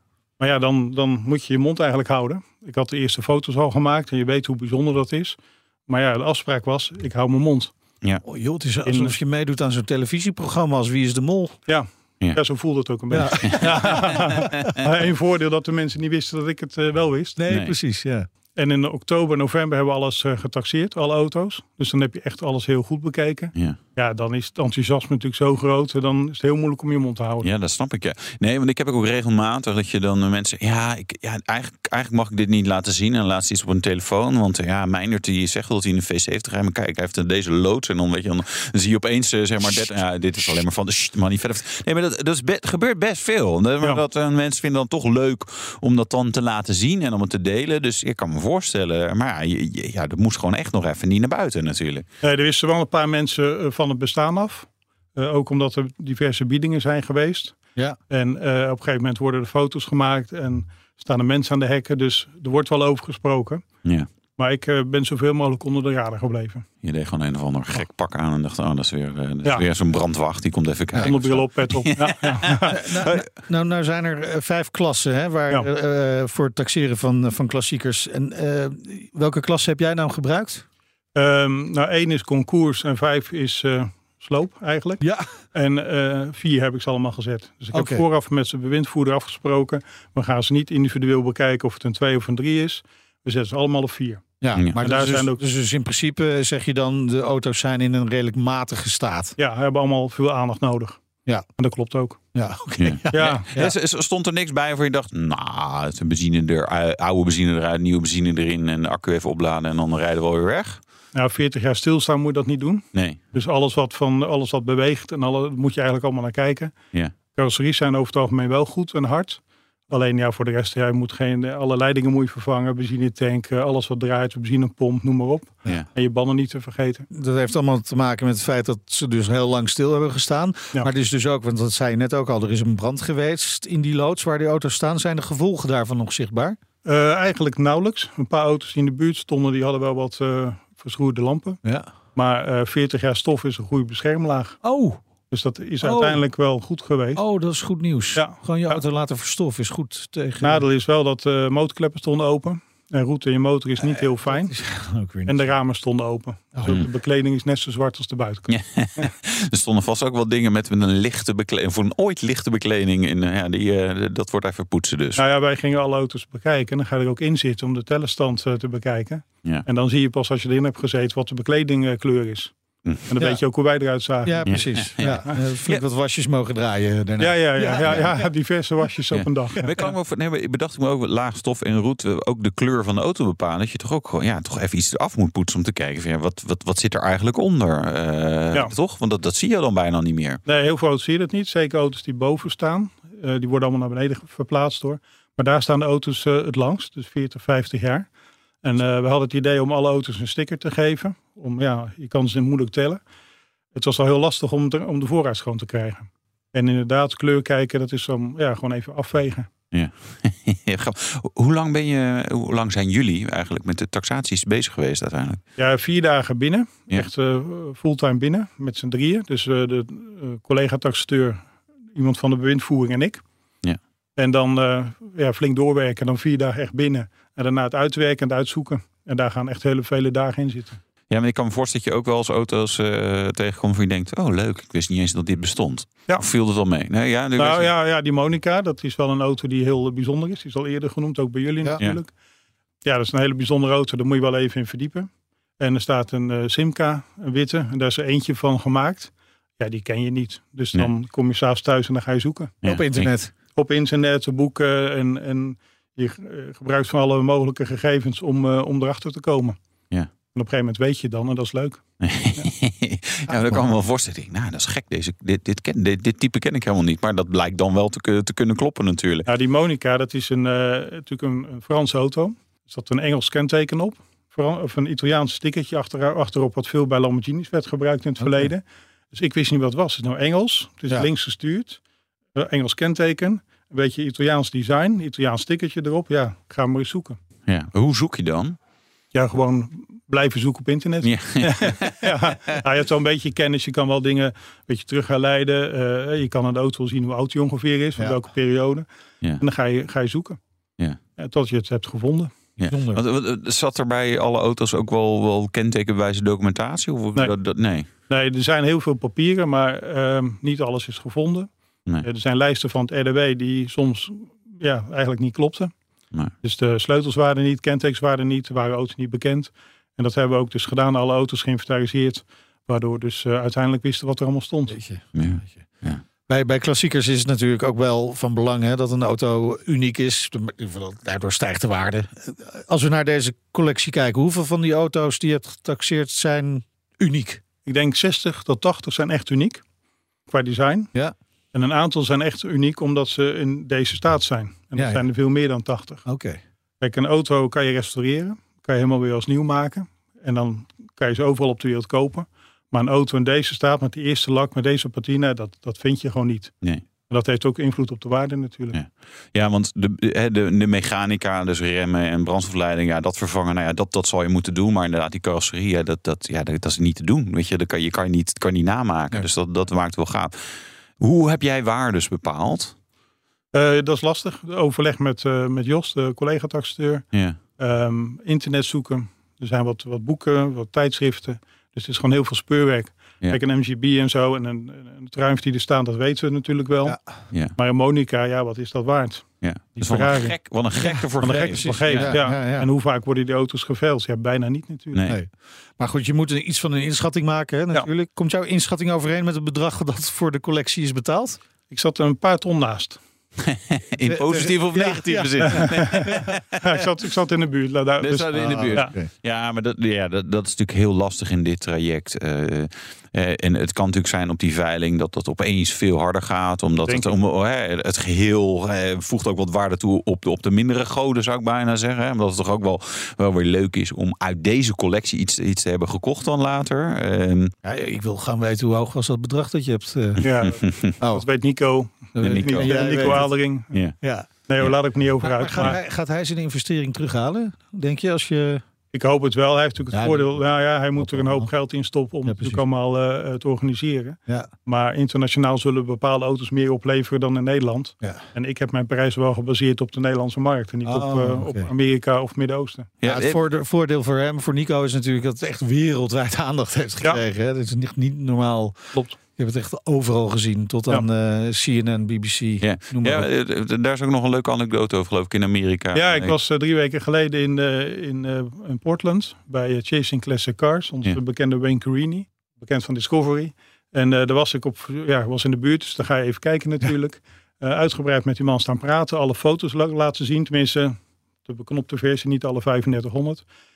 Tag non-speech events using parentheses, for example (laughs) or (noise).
Maar ja, dan, dan moet je je mond eigenlijk houden. Ik had de eerste foto's al gemaakt en je weet hoe bijzonder dat is. Maar ja, de afspraak was, ik hou mijn mond. Ja. Oh, joh, het is alsof je meedoet aan zo'n televisieprogramma als Wie is de Mol? Ja, ja. ja, zo voelde het ook een beetje. Ja. (laughs) (laughs) Eén voordeel dat de mensen niet wisten dat ik het uh, wel wist. Nee, nee, precies, ja. En in oktober, november hebben we alles uh, getaxeerd, alle auto's. Dus dan heb je echt alles heel goed bekeken. Ja. Ja, dan is het enthousiasme natuurlijk zo groot. en Dan is het heel moeilijk om je mond te houden. Ja, dat snap ik. Ja. Nee, want ik heb ook regelmatig dat je dan mensen. Ja, ik, ja eigenlijk, eigenlijk mag ik dit niet laten zien. En laat ze iets op een telefoon. Want ja, Meijnert die zegt dat hij in een V70 heeft. Maar kijk, hij heeft deze loods. En dan, weet je, dan, zie je opeens eh, zeg maar. Dat, ja, dit is alleen maar van de shit, man. Niet verder. Nee, maar dat, dat is be- gebeurt best veel. Dat, Ja. dat eh, mensen vinden dan toch leuk om dat dan te laten zien en om het te delen. Dus ik kan me voorstellen. Maar ja, je- ja dat moest gewoon echt nog even niet naar buiten natuurlijk. Nee, er wisten wel een paar mensen eh, van het bestaan af. Eh, ook omdat er diverse biedingen zijn geweest. Ja. En eh, op een gegeven moment worden er foto's gemaakt en staan er mensen aan de hekken. Dus er wordt wel over gesproken. Ja. Maar ik eh, ben zoveel mogelijk onder de radar gebleven. Je deed gewoon een of ander gek pak aan en dacht, oh, dat is weer, eh, dat is Ja. weer zo'n brandwacht. Die komt even kijken. Zonder bril op, pet op. Ja, ja. (laughs) Nou, nou, nou zijn er vijf klassen hè, waar, Ja. eh, voor het taxeren van, van klassiekers. En eh, welke klasse heb jij nou gebruikt? Ehm, nou, één is concours en vijf is eh, sloop eigenlijk. Ja. En eh, vier heb ik ze allemaal gezet. Dus ik heb vooraf met zijn bewindvoerder afgesproken. We gaan ze niet individueel bekijken of het een twee of een drie is. We zetten ze allemaal op vier. Ja, Ja. maar En daar dus, zijn ook- dus, dus in principe zeg je dan de auto's zijn in een redelijk matige staat. Ja, we hebben allemaal veel aandacht nodig. Ja. En dat klopt ook. Ja, (laughs) oké. Ja. Ja, Stond er niks bij waar je dacht, nou, het is een benzine er, oude benzine eruit, nieuwe benzine erin en de accu even opladen en dan rijden we wel weer weg? Nou 40 jaar stilstaan moet je dat niet doen. Nee. Dus alles wat, van, alles wat beweegt en alle, moet je eigenlijk allemaal naar kijken. Ja. Carrosseries zijn over het algemeen wel goed en hard. Alleen ja, voor de rest, ja, je moet geen, alle leidingen moet je vervangen. Benzinetank, alles wat draait, benzinepomp, noem maar op. Ja. En je banden niet te vergeten. Dat heeft allemaal te maken met het feit dat ze dus heel lang stil hebben gestaan. Ja. Maar het is dus ook, want dat zei je net ook al, er is een brand geweest in die loods waar die auto's staan. Zijn de gevolgen daarvan nog zichtbaar? Eh, eigenlijk nauwelijks. Een paar auto's die in de buurt stonden, die hadden wel wat eh verschroeide lampen. Ja. Maar eh 40 jaar stof is een goede beschermlaag. Oh, Dus dat is Oh. uiteindelijk wel goed geweest. oh, dat is goed nieuws. Ja. Gewoon je Ja. auto laten verstoffen is goed tegen. Nadeel is wel dat de motorkleppen stonden open. En route in je motor is niet heel fijn. Ook weer En niet. de ramen stonden open. Dus Oh. ook de bekleding is net zo zwart als de buitenkant. (laughs) Er stonden vast ook wel dingen met een lichte bekleding, voor een ooit lichte bekleding. En ja, die, eh, dat wordt even poetsen dus. Nou ja, wij gingen alle auto's bekijken. En dan ga je er ook in zitten om de tellerstand eh, te bekijken. Ja. En dan zie je pas als je erin hebt gezeten wat de bekledingkleur is. En dan Ja. weet je ook hoe wij eruit zagen. Ja, precies. Ja. Flink wat wasjes mogen draaien daarna. Ja, ja, ja, ja, ja, diverse wasjes Ja. op een dag. Maar ik voor, nee, bedacht ik me ook laag stof en route ook de kleur van de auto bepalen. Dat je toch ook gewoon ja, toch even iets eraf moet poetsen om te kijken van, ja, wat, wat, wat zit er eigenlijk onder. Eh, Ja. Toch? Want dat, dat zie je dan bijna niet meer. Nee, heel veel auto's zie je dat niet. Zeker auto's die boven staan. Eh, die worden allemaal naar beneden verplaatst hoor. Maar daar staan de auto's eh, het langst. Dus 40, 50 jaar. En eh, we hadden het idee om alle auto's een sticker te geven. Om, ja, je kan ze moeilijk tellen. Het was al heel lastig om de, om de voorraad schoon te krijgen. En inderdaad, kleur kijken, dat is dan ja, gewoon even afvegen. Ja, (laughs) hoe lang ben je, hoe lang zijn jullie eigenlijk met de taxaties bezig geweest uiteindelijk? Ja, vier dagen binnen. Ja. Echt eh, fulltime binnen. Met z'n drieën. Dus eh, de eh, collega-taxateur, iemand van de bewindvoering en ik. Ja. En dan ja, flink doorwerken. Dan vier dagen echt binnen. En daarna het uitwerken en het uitzoeken. En daar gaan echt hele vele dagen in zitten. Ja, maar ik kan me voorstellen dat je ook wel eens auto's eh, tegenkomt waar je denkt, oh leuk, ik wist niet eens dat dit bestond. Ja. Of viel het wel mee? Nee, ja, Nou ja, ja, die Monica, dat is wel een auto die heel bijzonder is. Die is al eerder genoemd, ook bij jullie Ja. natuurlijk. Ja. dat is een hele bijzondere auto. Daar moet je wel even in verdiepen. En er staat een eh, Simca, een witte. En daar is er eentje van gemaakt. Ja, die ken je niet. Dus Nee. dan kom je s'avonds thuis en dan ga je zoeken. Ja, Op internet. Op internet, boeken en, en je eh, gebruikt van alle mogelijke gegevens om, eh, om erachter te komen. Ja. En op een gegeven moment weet je dan en dat is leuk. (laughs) ja, maar dat kan ik me wel voorstellen. Ik Nou, dat is gek. Deze, dit, dit, ken, dit, dit type ken ik helemaal niet. Maar dat blijkt dan wel te, te kunnen kloppen natuurlijk. Ja, die Monica, dat is een, eh, natuurlijk een, een Franse auto. Er zat een Engels kenteken op. Of een Italiaans stickertje achter, achterop, wat veel bij Lamborghinis werd gebruikt in het verleden. Dus ik wist niet wat het was. Het is nou Engels. Het is Ja. links gestuurd. Eh, Engels kenteken. Een beetje Italiaans design. Italiaans stickertje erop. Ja, ga maar eens zoeken. Ja. Hoe zoek je dan? Ja, gewoon blijven zoeken op internet. Ja. (laughs) ja. Nou, je hebt wel een beetje kennis. Je kan wel dingen een beetje terug gaan leiden. Eh, je kan aan de auto zien hoe oud die ongeveer is. Van Ja. welke periode. Ja. En dan ga je, ga je zoeken. Ja. tot je het hebt gevonden. Ja. Want, wat- zat er bij alle auto's ook wel, wel kentekenwijze documentatie? Of Nee. Dat, dat, nee. Nee, er zijn heel veel papieren, maar ehm, niet alles is gevonden. Nee. Eh, Er zijn lijsten van het RDW die soms ja, eigenlijk niet klopten. Nee. Dus de sleutels waren niet, kentekens waren niet, waren auto's niet bekend. En dat hebben we ook dus gedaan, alle auto's geïnventariseerd. Waardoor dus eh, uiteindelijk wisten wat er allemaal stond. Ja. Bij, bij klassiekers is het natuurlijk ook wel van belang hè, dat een auto uniek is. Daardoor stijgt de waarde. Als we naar deze collectie kijken, hoeveel van die auto's die je hebt getaxeerd zijn uniek? Ik denk 60 tot 80 zijn echt uniek qua design. Ja. En een aantal zijn echt uniek omdat ze in deze staat zijn. En Ja, dat ja. zijn er veel meer dan 80. Oké. Kijk, een auto kan je restaureren. Kan je helemaal weer als nieuw maken. En dan kan je ze overal op de wereld kopen. Maar een auto in deze staat met die eerste lak, met deze patina, dat, dat vind je gewoon niet. Nee. En dat heeft ook invloed op de waarde natuurlijk. Ja. Ja, want de, de, de mechanica, dus remmen en brandstofleiding, ja, dat vervangen, nou ja, dat, dat zal je moeten doen. Maar inderdaad, die carrosserie, ja, dat, dat, ja, dat, is niet te doen. Weet je, dat kan je kan je niet, kan je niet namaken. Nee. Dus dat, dat maakt wel gaaf. Hoe heb jij waardes bepaald? Eh, dat is lastig. Overleg met, eh, met Jos, de collega-taxateur. Ja. Ehm, internet zoeken. Er zijn wat, wat boeken, wat tijdschriften. Dus het is gewoon heel veel speurwerk. Ja. Kijk, een MGB en zo en een, een truimf die er staan, dat weten we natuurlijk wel. Ja. Ja. Maar een Monica, ja, wat is dat waard? Ja. Dus wat een, gek, wat een gekke voor vergeven, Ja, ja, ja, ja. En hoe vaak worden die auto's geveild? Ja, bijna niet natuurlijk. Nee. Nee. Maar goed, je moet er iets van een inschatting maken. Hè, natuurlijk. Komt jouw inschatting overeen met het bedrag dat voor de collectie is betaald? Ik zat er een paar ton naast. (laughs) In positieve of negatieve ja. zin. (laughs) Ja, ik, zat, ik zat in de buurt. Nou, daar- Dus dat in de buurt. ja. Ja, maar dat, ja, dat, dat is natuurlijk heel lastig in dit traject. Eh, eh, en het kan natuurlijk zijn op die veiling dat dat opeens veel harder gaat. Omdat Denk het, om, oh, hè, het geheel eh, voegt ook wat waarde toe op de, op de mindere goden, zou ik bijna zeggen. Hè. Omdat het toch ook wel, wel weer leuk is om uit deze collectie iets, iets te hebben gekocht dan later. Ehm, Ja, ik wil gaan weten hoe hoog was dat bedrag dat je hebt. eh, Ja, oh, (laughs) dat weet Nico. dat weet ik Nico. Nico ja. Ja. Nee, hoor, laat ik niet over Maar, uit. maar gaat, Maar hij, gaat hij zijn investering terughalen? Denk je als je. ik hoop het wel. Hij heeft natuurlijk het Ja, voordeel. Nou ja, hij moet er een hoop geld in stoppen om Ja, het natuurlijk allemaal eh, te organiseren. Ja, Maar internationaal zullen bepaalde auto's meer opleveren dan in Nederland. ja. En ik heb mijn prijs wel gebaseerd op de Nederlandse markt. En niet Oh, op, eh, oké. op Amerika of Midden-Oosten. Ja, het eh, voorde- voordeel voor hem, voor Nico, is natuurlijk dat het echt wereldwijd (laughs) aandacht heeft Ja. gekregen. Hè? Dat is niet, niet normaal. Klopt. Je hebt het echt overal gezien, tot aan eh, CNN, BBC. Ja, Noem maar ja eh, daar is ook nog een leuke anekdote over, geloof ik, in Amerika. Ja, ik was eh, drie weken geleden in, eh, in, eh, in Portland bij Chasing Classic Cars. Onze Ja. bekende Wayne Carini, bekend van Discovery. En eh, daar was ik op, ja, was in de buurt, dus daar ga je even kijken (laughs) natuurlijk. Eh, uitgebreid met die man staan praten, alle foto's la- laten zien. Tenminste, de beknopte versie, niet alle 3500.